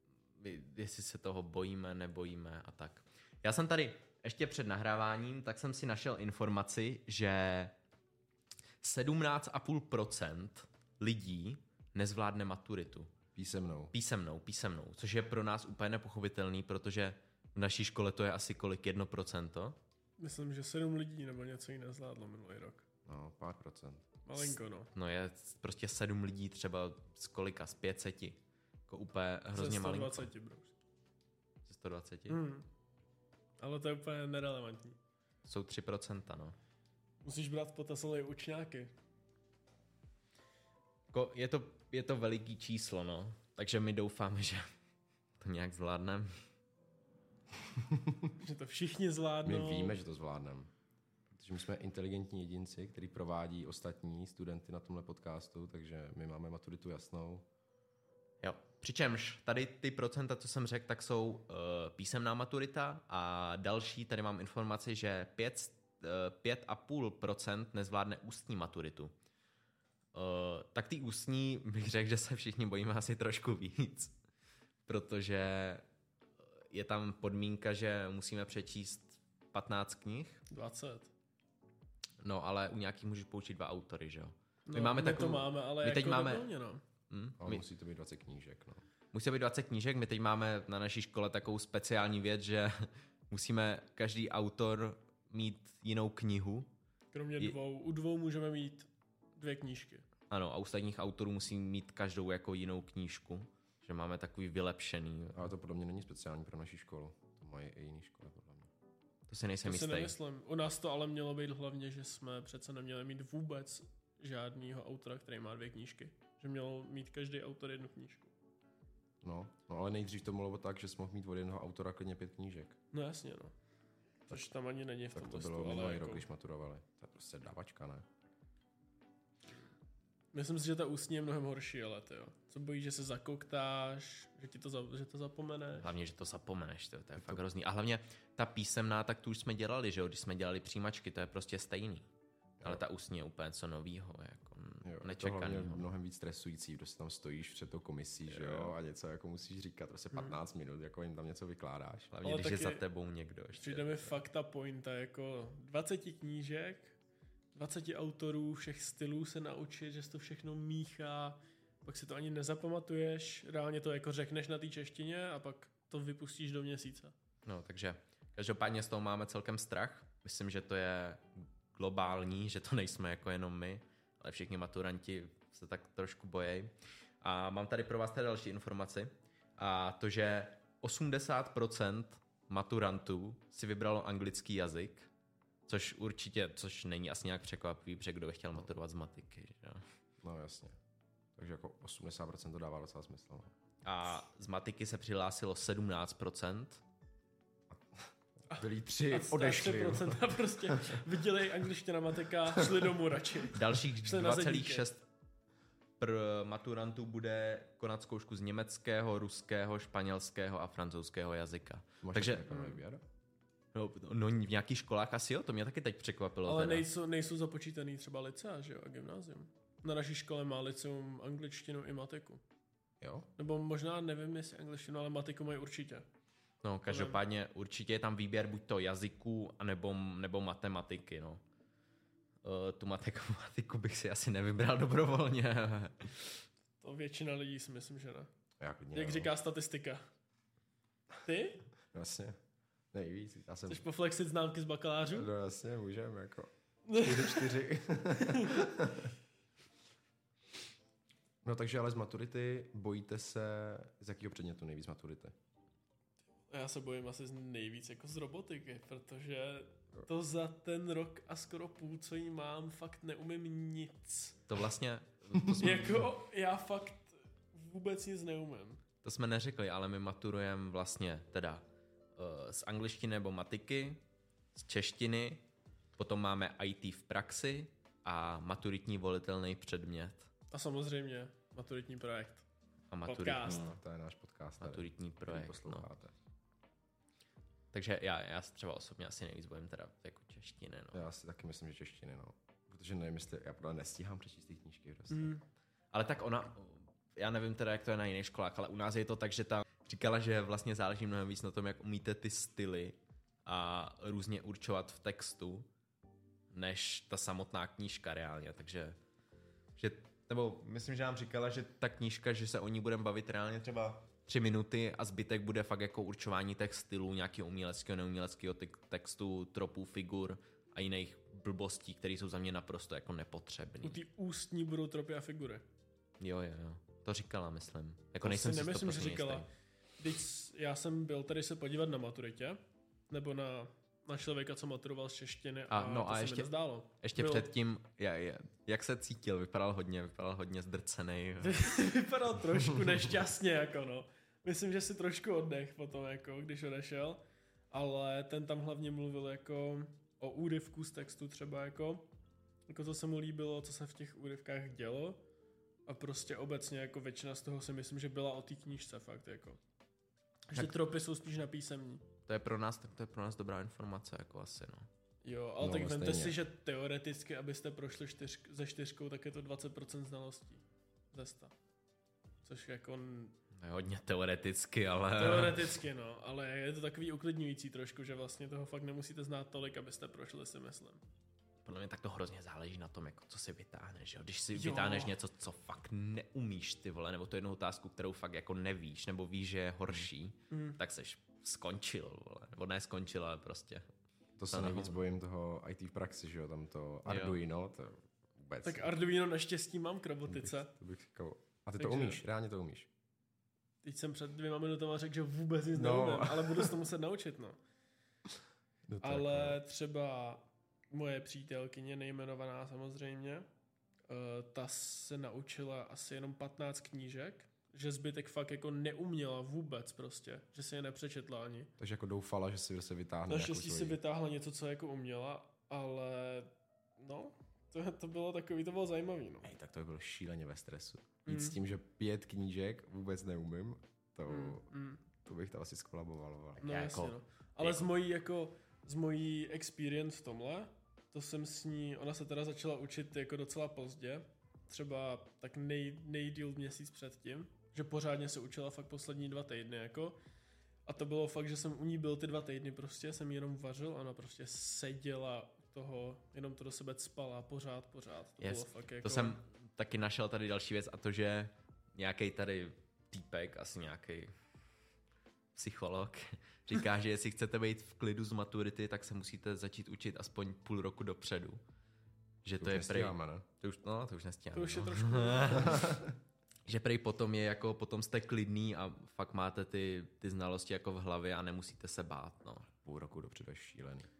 vy- jestli se toho bojíme, nebojíme a tak. Já jsem tady ještě před nahráváním, tak jsem si našel informaci, že 17,5% lidí nezvládne maturitu. Písemnou. Písemnou, písemnou, což je pro nás úplně nepochopitelný, protože v naší škole to je asi kolik? 1%? Myslím, že sedm lidí nebo něco jiného zvládlo minulý rok. No, pár procent. Malinko, no. No je prostě sedm lidí třeba z kolika? Z 500. Jako úplně hrozně Ze malinko. 120, bro. Ze 120. Hmm. Ale to je úplně nerelevantní. Jsou 3%, no. Musíš brát v potaz ale i učňáky. Jako je, to, je to veliký číslo, no. Takže my doufáme, že to nějak zvládneme. Že to všichni My zvládnou. no. víme, že to zvládneme. Protože my jsme inteligentní jedinci, který provádí ostatní studenty na tomhle podcastu, takže my máme maturitu jasnou. Jo. Přičemž tady ty procenta, co jsem řekl, tak jsou uh, písemná maturita a další, tady mám informaci, že 5, uh, 5,5% nezvládne ústní maturitu. Uh, tak ty ústní bych řekl, že se všichni bojíme asi trošku víc, protože je tam podmínka, že musíme přečíst 15 knih, 20. No, ale u nějakých můžeš poučit dva autory, že jo? No, My máme my takovou- to máme, ale my jako teď máme- doplně, no. Hm? Ale My, musí to být 20 knížek, no. musí být 20 knížek, my teď máme na naší škole takovou speciální věc, že musíme každý autor mít jinou knihu. Kromě Je- dvou. U dvou můžeme mít dvě knížky. Ano, a u ostatních autorů musí mít každou jako jinou knížku. Že máme takový vylepšený. Ale to podle mě není speciální pro naši školu. To mají i jiné školy, podle mě. To si nejsem To si jistý. nemyslím. U nás to ale mělo být hlavně, že jsme přece neměli mít vůbec žádného autora, který má dvě knížky. Že měl mít každý autor jednu knížku. No, no ale nejdřív to bylo tak, že jsi mohl mít od jednoho autora klidně pět knížek. No jasně, no. Což tam ani není v tom Tak to listu, bylo ale minulý jako, rok, když maturovali. To je prostě dávačka, ne? Myslím si, že ta ústní je mnohem horší, ale ty jo. Co bojíš, že se zakoktáš, že, ti to, za, že to zapomeneš. Hlavně, že to zapomeneš, to, to je fakt hrozný. A hlavně ta písemná, tak tu už jsme dělali, že jo? Když jsme dělali přijímačky, to je prostě stejný. Ale Jo. ta ústní je úplně co novýho, jako Jo, je to hlavně no. no. nečekanýho. mnohem víc stresující, protože tam stojíš před tou komisí, že jo, a něco jako musíš říkat, prostě Hmm. 15 minut, jako jim tam něco vykládáš. Hlavně, Ale když je za taky- tebou někdo. Přijde mi fakt ta pointa, jako 20 knížek, 20 autorů všech stylů se naučit, že se to všechno míchá, pak si to ani nezapamatuješ, reálně to jako řekneš na té češtině a pak to vypustíš do měsíce. No, takže každopádně z toho máme celkem strach. Myslím, že to je globální, že to nejsme jako jenom my, ale všichni maturanti se tak trošku bojejí. A mám tady pro vás tady další informaci. A to, že 80% maturantů si vybralo anglický jazyk, což určitě, což není asi nějak překvapivý, protože kdo by chtěl maturovat z matiky. Že? jo? No jasně. Takže jako 80% to dává docela smysl. No. A z matiky se přihlásilo 17%. Byli A tři, c- a odešli. jo. 3% prostě viděli angličtina matika, šli domů radši. Dalších Šli na zedníky. 2,6 pr- maturantů bude konat zkoušku z německého, ruského, španělského a francouzského jazyka. Máš Takže- jako na výběr? No, no v nějakých školách asi jo, to mě taky teď překvapilo. Ale teda. nejsou, nejsou započítaný třeba licea, že jo, a gymnázium. Na naší škole má liceum angličtinu i matiku. Jo? Nebo možná nevím, jestli angličtinu, ale matiku mají určitě. No, každopádně určitě je tam výběr buď to jazyků, anebo, nebo matematiky, no. Eh, Tu matematiku bych si asi nevybral dobrovolně. To většina lidí si myslím, že ne. Já klidně. Jak jo. říká statistika. Ty? Jasně. Nejvíc, já jsem... Chceš poflexit známky z bakalářů? No jasně, můžeme, jako. Čtyři, čtyři. no takže ale z maturity bojíte se, z jakého předmětu nejvíc maturity? Já se bojím asi z- nejvíc jako z robotiky, protože to za ten rok a skoro půl, co jí mám, fakt neumím nic. To vlastně, to jsme, Jako já fakt vůbec nic neumím. to jsme neřekli, ale my maturujeme vlastně teda eh, z angličtiny nebo matiky, z češtiny, potom máme IT v praxi a maturitní volitelný předmět A samozřejmě maturitní projekt. a Podcast. maturitní, No, to je náš podcast. Tady, maturitní který projekt. No. posloucháte. Takže já, já se třeba osobně asi nejvíc bojím teda jako češtiny. No. Já si taky myslím, že češtiny, no. Protože nevím, jestli, já podle nestíhám přečíst ty knížky. Prostě. Mm. Ale tak ona, já nevím teda, jak to je na jiných školách, ale u nás je to tak, že tam říkala, že vlastně záleží mnohem víc na tom, jak umíte ty styly a různě určovat v textu, než ta samotná knížka reálně, takže že, nebo myslím, že nám říkala, že ta knížka, že se o ní budeme bavit reálně třeba tři minuty a zbytek bude fakt jako určování těch stylů, nějakého uměleckého, neuměleckého te- textu, tropů, figur a jiných blbostí, které jsou za mě naprosto jako nepotřebné. U té ústní budou tropy a figury. Jo, jo, jo. To říkala, myslím. Jako To nejsem si si nemyslím, že 100% říkala. jistý. Teď s- já jsem byl tady se podívat na maturitě, nebo na, na člověka, co maturoval z češtiny a, A, no to a se ještě- mi nezdálo. Ještě Bylo- předtím, já, já, jak se cítil, vypadal hodně, vypadal hodně zdrcený. Vypadal trošku nešťastně, jako no. Myslím, že si trošku oddech potom, jako, když odešel, ale ten tam hlavně mluvil jako o úryvku z textu třeba, jako, jako co se mu líbilo, co se v těch úryvkách dělo a prostě obecně jako většina z toho si myslím, že byla o té knížce fakt, jako. Že Tak- tropy jsou spíš na písemní. To je pro nás, tak to je pro nás dobrá informace, jako asi, no. Jo, ale No, no, tak no, vemte stejně. si, že teoreticky, abyste prošli čtyř, ze čtyřkou, tak je to 20% znalostí ze 100. Což jako n- To je hodně teoreticky, ale... teoreticky, no, ale je to takový uklidňující trošku, že vlastně toho fakt nemusíte znát tolik, abyste prošli si myslím. Podle mě tak to hrozně záleží na tom, jako co si vytáhneš, jo. Když si Jo. vytáhneš něco, co fakt neumíš, ty vole, nebo tu jednu otázku, kterou fakt jako nevíš, nebo víš, že je horší, Mm. tak seš skončil, vole. Nebo ne skončil, ale prostě. To To se nejvíc nemohu. bojím toho IT v praxi, že jo, tam to Arduino, to vůbec. Tak Arduino naštěstí mám k To bych- robotice. To bych jako... A ty to Takže- umíš, reálně to umíš. Teď jsem před dvěma minutama řekl, že vůbec nic No. neumím, ale budu se to muset naučit, no. No, to Ale třeba moje přítelkyně, nejmenovaná samozřejmě, eh, ta se naučila asi jenom 15 knížek, že zbytek fakt jako neuměla vůbec prostě, že si je nepřečetla ani. Takže jako doufala, že si se vytáhne Naštěstí si svoji- vytáhla něco, co jako uměla, ale no, to, to bylo takový, to bylo zajímavý, no. Ej, tak to by bylo šíleně ve stresu. Jít Mm. s tím, že pět knížek vůbec neumím, to, Mm, mm. to bych tam asi skolaboval. vole. No Já jasně, jako- no. Ale jako- z mojí jako, z mojí experience v tomhle, to jsem s ní, ona se teda začala učit jako docela pozdě, třeba tak nej, nejdíl měsíc předtím, že pořádně se učila fakt poslední dva týdny jako. A to bylo fakt, že jsem u ní byl ty dva týdny prostě, jsem jí jenom vařil a ona prostě seděla u toho, jenom to do sebe cpala pořád, pořád. To Yes. bylo fakt jako... To jsem taky našel tady další věc a to, že nějaký tady týpek, asi nějaký psycholog, říká, že jestli chcete být v klidu z maturity, tak se musíte začít učit aspoň půl roku dopředu. Že to, už je prej. nestíháme, ne? To už, no, to už nestíháme. To už je no. trošku... že prej potom je jako, potom jste klidný a fakt máte ty, ty znalosti jako v hlavě a nemusíte se bát, no. Půl roku dopředu je šílený.